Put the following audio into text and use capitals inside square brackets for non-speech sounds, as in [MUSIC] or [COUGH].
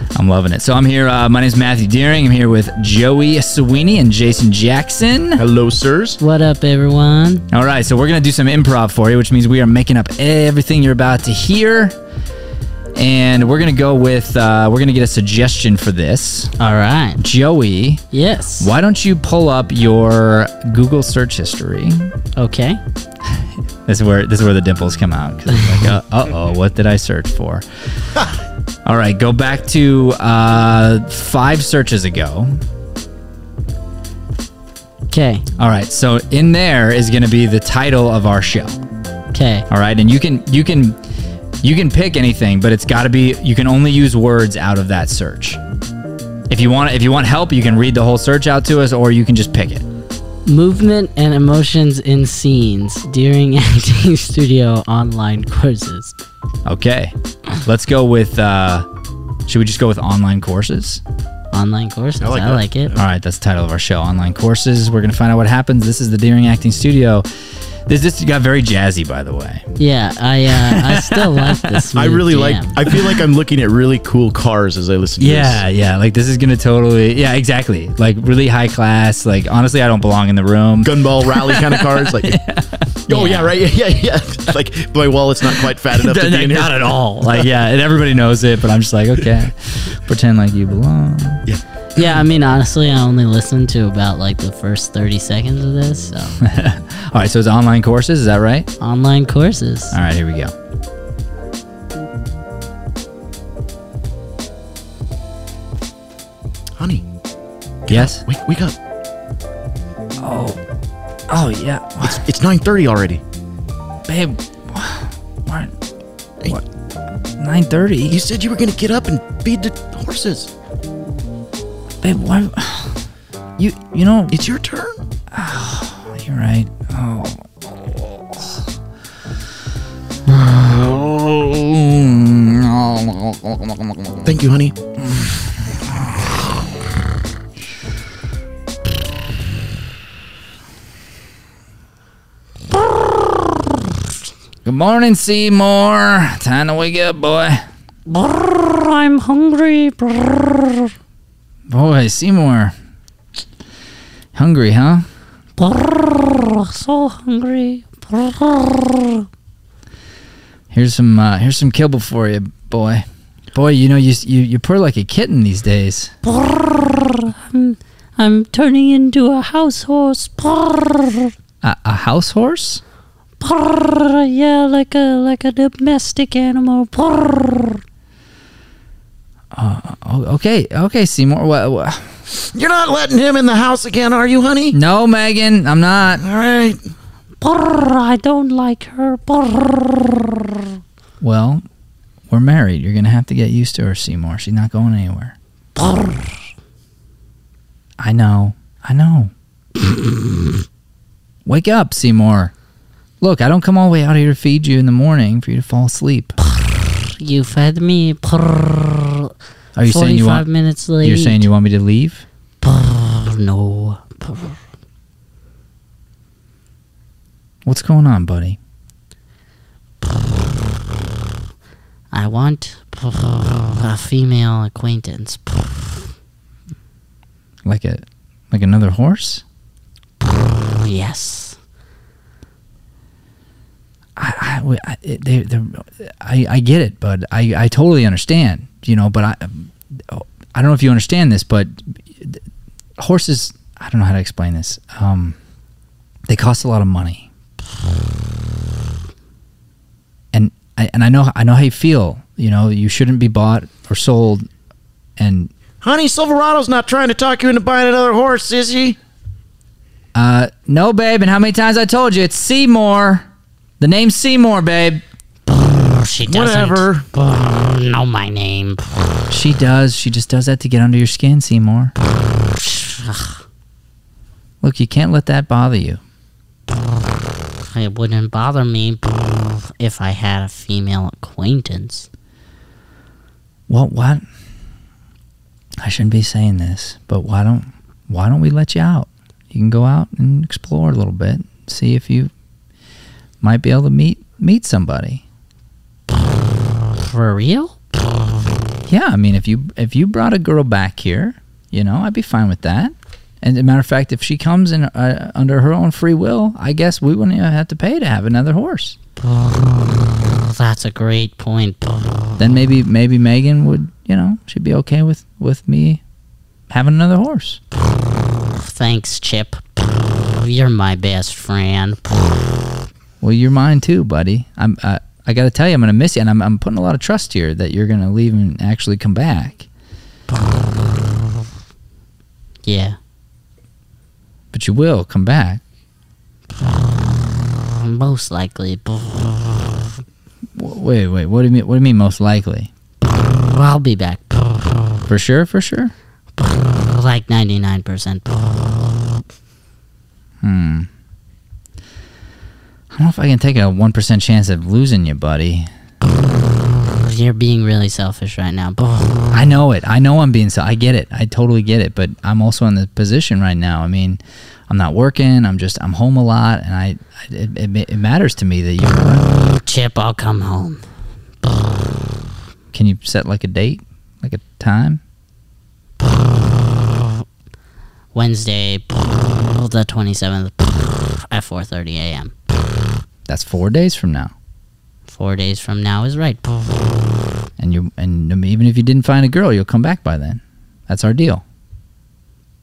I'm loving it. So I'm here. Uh, my name's Matthew Deering. I'm here with Joey Sweeney and Jason Jackson. Hello, sirs. What up, everyone? All right, so we're gonna do some improv for you, which means we are making up everything you're about to hear, and we're gonna go with uh, we're gonna get a suggestion for this. All right. Joey, Yes. why don't you pull up your Google search history? Okay. This is where this is where the dimples come out. 'cause it's like, uh oh, what did I search for? All right, go back to uh, five searches ago. Okay. All right, so in there is going to be the title of our show. Okay. All right, and you can you can you can pick anything, but it's got to be you can only use words out of that search. If you want if you want help, you can read the whole search out to us, or you can just pick it. Movement and emotions in scenes during [LAUGHS] acting studio online courses. Okay, let's go with. Uh, should we just go with online courses? Online courses. I like like, it. that. All right, that's the title of our show, Online Courses. We're going to find out what happens. This is the Deering Acting Studio. This, this got very jazzy, by the way. Yeah, I uh, I [LAUGHS] still like this. I smooth really like. jam. I feel like I'm looking at really cool cars as I listen to Yeah, yeah. Like, this is going to totally, yeah, exactly. Like, really high class. Like, honestly, I don't belong in the room. this. Gunball rally kind of cars, like. Oh yeah, right. Yeah, yeah, yeah. Like my wallet's not quite fat enough to be in here. [LAUGHS] Not at all. Like, yeah, and everybody knows it, but I'm just like, [LAUGHS] okay, pretend like you belong. yeah, I mean, honestly, I only listened to about like the first thirty seconds of this. [LAUGHS] So, All right, so it's online courses, is that right? online courses. All right, here we go. Honey, Yes? wake, wake up! Oh, yeah. It's it's 9:30 already. Babe, Martin, what? 9.30? You said you were gonna get up and feed the horses. Babe, why? [SIGHS] You you know It's your turn. you're right. Oh. [SIGHS] Thank you, honey. Good morning, Seymour. Time to wake up, boy. I'm hungry. Boy, Seymour. Hungry, huh? so hungry. Here's some uh, here's some kibble for you, boy. Boy, you know you s- you you purr like a kitten these days. I'm turning into a house horse. A, a house horse? Yeah, like a like a domestic animal. Oh, okay, okay, Seymour. What, what? You're not letting him in the house again, are you, honey? No, Megan, I'm not. All right. I don't like her. Well, we're married. You're gonna have to get used to her, Seymour. She's not going anywhere. I know. I know. Wake up, Seymour. Look, I don't come all the way out here to feed you in the morning for you to fall asleep. You fed me. Are you saying you 45 want? minutes late. You're saying you want me to leave? no. What's going on, buddy? I want a female acquaintance. Like a, like another horse? Yes. I, I- I, it- they, they're, I, I get it, but I, I totally understand, you know, but I, um, I don't know if you understand this, but horses, I don't know how to explain this. Um, they cost a lot of money. And I, and I know, I know how you feel, you know, you shouldn't be bought or sold. And, Honey, Silverado's not trying to talk you into buying another horse, is he? uh, no, babe. And how many times I told you it's Seymour, the name Seymour, babe. She doesn't Whatever. know my name. She does. She just does that to get under your skin, Seymour. Look, you can't let that bother you. It wouldn't bother me if I had a female acquaintance. What? What? I shouldn't be saying this, but why don't why don't we let you out? You can go out and explore a little bit, see if you might be able to meet meet somebody. For real? Yeah, I mean if you if you brought a girl back here, you know, I'd be fine with that. And as a matter of fact, if she comes in uh, under her own free will, I guess we wouldn't even have to pay to have another horse. That's a great point. Then maybe maybe Megan would, you know, she'd be okay with with me having another horse. Thanks, Chip. You're my best friend. Well, you're mine too, buddy. I'm. I, I got to tell you, I'm gonna miss you, and I'm, I'm putting a lot of trust here that you're gonna leave and actually come back. Yeah. But you will come back. Most likely. W- wait, wait. What do you mean? What do you mean? Most likely, I'll be back. for sure, for sure. Like 99%. Hmm. I don't know if I can take a one percent chance of losing you, buddy. You're being really selfish right now. I know it. I know I'm being so. I get it. I totally get it. But I'm also in the position right now. I mean, I'm not working. I'm just. I'm home a lot, and I. I it, it, ma- it matters to me that you. are Chip, I'll come home. Can you set like a date, like a time? Wednesday, the 27th, at 4.30 a.m. That's four days from now. Four days from now is right. and you and um, even if you didn't find a girl, you'll come back by then. That's our deal.